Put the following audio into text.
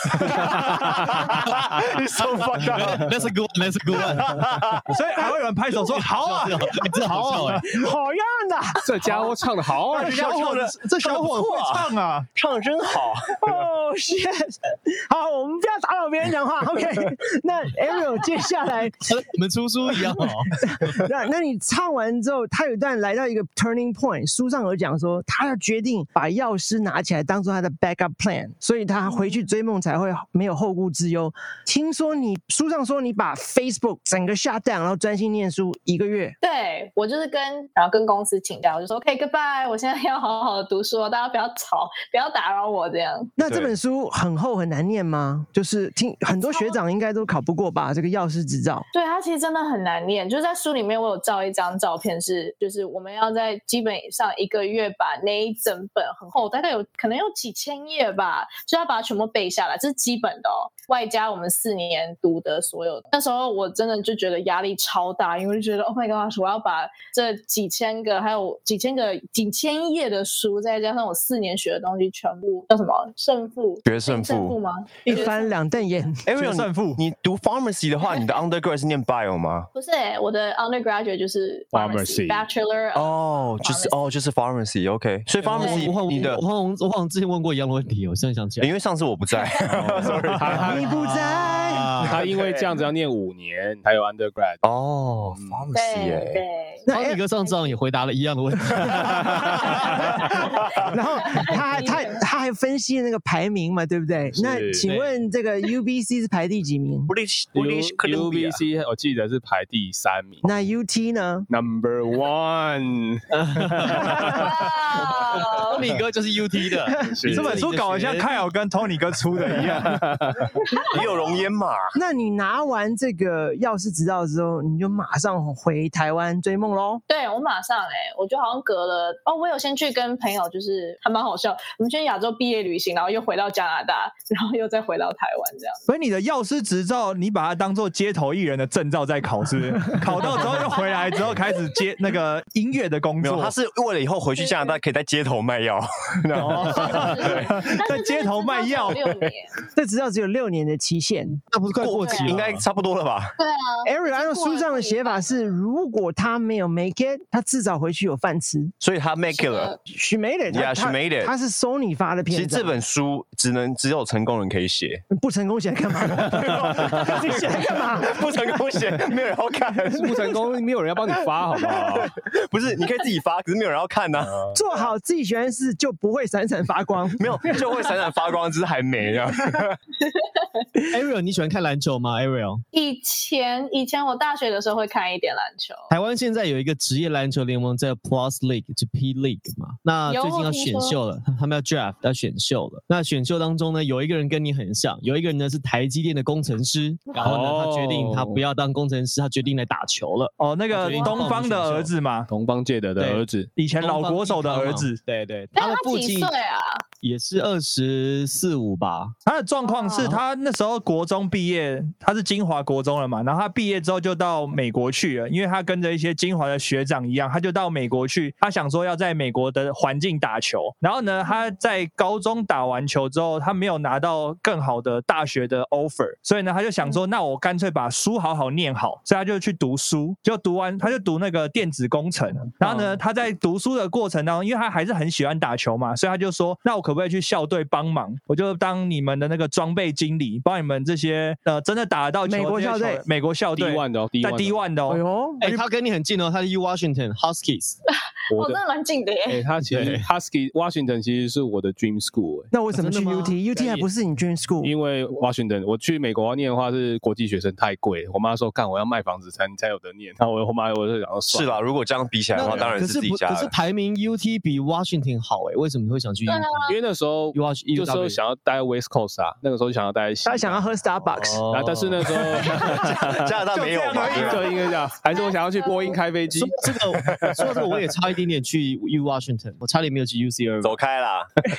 It's so fucked up That's a good one. That's a good one. 所以还会有人拍手 说好啊， 这好啊笑哎！ 好样的！啊 这家伙唱的好哇啊这！小伙子这小伙子会唱啊！唱的真好。哦、shit！好， 我们不要打扰别人讲 话。OK，那 Ariel 接下 来，我们出书一样 哦。那那你唱完之后，他有一段来到一个 turning point，书上有讲说，他要决定把药师拿起来当做他的 backup plan，所以他回去追梦才会没有后顾之忧。听说你书上说你把 Facebook 整个 shut down，然后专心念书一个月。对我就是跟然后跟公司请假，我就说 OK goodbye，我现在要好好的读书哦，大家不要吵，不要打扰我这样。那这本书很厚很难念吗？就是听很多学长应该都考不过吧，这个药师执照。对，它其实真的很难念。就是在书里面，我有照一张照片是，就是我们要在基本上一个月把那一整本很厚，大概有可能有几千页吧，就要把它全部背下来，这是基本的哦。外加我们四年读的所有，那时候我真的就觉得压力超大，因为就觉得 Oh my gosh，我要把这几千个还有几千个几千页的书，再加上我四年学的东西，全部叫什么胜负？决胜胜负负吗？一翻两瞪眼，决胜负 你读 pharmacy 的话，你的 undergrad 是念 bio 吗？不是、欸，我的 undergraduate 就是 Pharmacy bachelor of 哦，就是哦，就是 pharmacy，OK。所以我好 pharmacy 你的我，好我好像之前问过一样的问题，我现在想起来因。为上次我 不在，他 你他不在。啊啊他因为这样子要念五年，还有 undergrad。哦，pharmacy 对耶，对，那超体 A- 哥 上次好像也回答了一样的问题， 然后他还他还他还才分析的那个排名嘛，对不对？是那请问这个 UBC 是排第几名？ British British U B Columbia C 我记得是排第三名那 UT 呢？ ，Number One。哇托尼哥就是 UT 的，是这本书搞得像凯尔跟托尼哥出的一样。也有熔岩马，那你拿完这个药师执照之后，你就马上回台湾追梦喽。 对我马上哎、我就好像隔了哦，我有先去跟朋友，就是还蛮好笑，我们去亚洲毕业旅行，然后又回到加拿大，然后又再回到台湾这样。 所以你的药师执照，你把它当做街头艺人的证照在考， 是不是？考到之后又回来之后开始接那个音乐的工没有，作他，是为了以后回去加拿大可以在街头卖药，然后哦在街头卖药。六年，这执照只有六年的期限。那不是快过期了应该差不多了吧？ Eric 按照书上的写法是，如果他没有 make it，他至少回去有饭吃。所以他 make it 了。 She made it，他 Yeah, she made it 他是 Sony 发的其片实子。啊这本书只能只有成功人可 以写，不成功写来干嘛？你写来干嘛？ 不成功写没有人要看，不成功，没有人要帮你发，好不好？ 不是你可以自己发，可是没有人要看啊呐、嗯做好自己喜欢的事就不会闪闪发光。没有就会闪闪发光，只是还没这样。 Ariel，你喜欢看篮球吗？Ariel，以前以前我大学的时候会看一点篮球，台湾现在有一个职业篮球联盟叫 Plus League，就 P League 嘛。那最近要选秀了，他们要 draft 要选秀了。那选秀当中呢，有一个人跟你很像，有一个人呢是台积电的工程师，哦然后呢，他决定他不要当工程师，他决定来打球了。哦，那个东方的儿子嘛，同方界的的对儿子，以前老国手的儿子，对对，但的他父几亲岁啊？也是二十四五吧，他的状况是他那时候国中毕业，他是金华国中了嘛，然后他毕业之后就到美国去了，因为他跟着一些金华的学长一样，他就到美国去，他想说要在美国的环境打球，然后呢，他在高中打完球之后，他没有拿到更好的大学的 offer，所以呢，他就想说，那我干脆把书好好念好，所以他就去读书，就读完他就读那个电子工程，然后呢，他在读书的过程当中，因为他还是很喜欢打球嘛，所以他就说，那我可不可以去校队帮忙？我就当你们的那个装备经理，帮你们这些呃真的打得到球美国这些校队球员美国校第队一万的哦，第一在万， D 万， one 的哎哦。呦，哎、他跟你很近哦，他是 U Washington Huskies。我我真的。的哦蛮近的哎、耶。他其实对 Husky Washington 其实是我的 dream school，、哎，那为什么啊去真的吗 UT？UT 还不是你 dream school？因为 Washington 我去美国念的话是国际学生太贵，我妈说干我要卖房子才才有得念，那我我妈我就想说算是了，啦，如果这样比起来的话，那当然可是自己不家可是了。排名 UT 比 Washington 好哎、为什么你会想去 UT？因为那时候 U H 就时候想要待在 West Coast 啊，那个时候就想要待在西他想要喝 Starbucks，哦啊然后啊但是那时候加拿大没有嘛？就这样对吧就应该这样，还是我想要去波音开飞机说，这个，说到这个我也差一点点去 U Washington，我差点没有去 U C R。走开啦！